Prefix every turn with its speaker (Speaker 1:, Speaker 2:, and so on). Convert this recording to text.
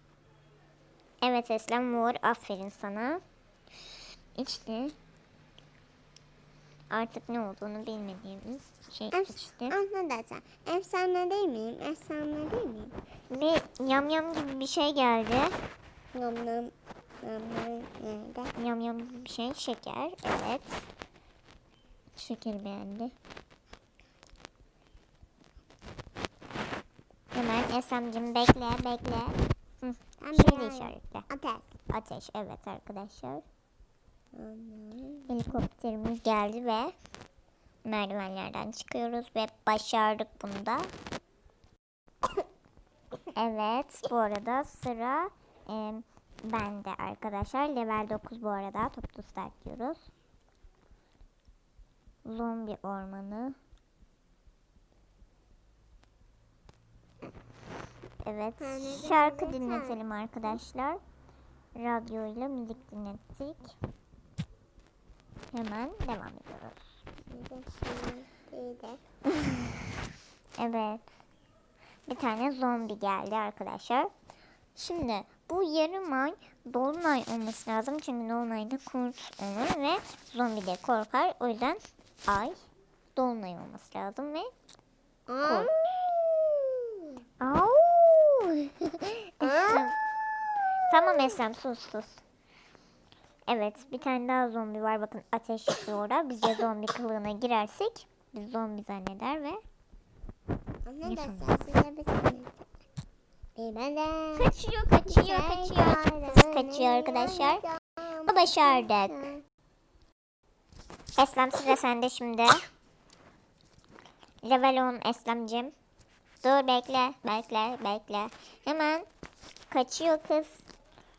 Speaker 1: Evet Eslem vur. Aferin sana. İçti. Artık ne olduğunu bilmediğimiz şey içti.
Speaker 2: Arkadaşlar efsane değil miyim? Efsane değil miyim?
Speaker 1: Bir yam yam gibi bir şey geldi.
Speaker 2: Nom nerede?
Speaker 1: Yam yam gibi bir şey. Şeker. Evet. Şekeri beğendi. Hemen Esem'cim bekle bekle. Hı,
Speaker 2: bir
Speaker 1: işaretle.
Speaker 2: Ateş.
Speaker 1: Ateş evet arkadaşlar. Helikopterimiz geldi ve merdivenlerden çıkıyoruz ve başardık bunu da. Evet bu arada sıra e, bende arkadaşlar. Level 9 bu arada toplu start diyoruz. Zombi ormanı. Evet şarkı dinletelim arkadaşlar. Radyoyla müzik dinlettik. Hemen devam ediyoruz.
Speaker 2: De.
Speaker 1: Evet. Bir tane zombi geldi arkadaşlar. Şimdi bu yarım ay dolunay olması lazım. Çünkü dolunayda kurt olur ve zombi de korkar. O yüzden ay dolunay olması lazım ve
Speaker 2: Aa.
Speaker 1: Au! Tamam Eslem sus sus. Evet bir tane daha zombi var. Bakın ateş yakıyor orada. Biz de zombi kılığına girersek biz zombi zanneder ve
Speaker 2: size bir tane. Bir bende.
Speaker 1: kaçıyor kaçıyor kaçıyor. Kız kaçıyor arkadaşlar. Ama başardık. Eslem sıra sende şimdi. Level 10 Eslem'cim. Dur bekle bekle bekle. Hemen kaçıyor kız.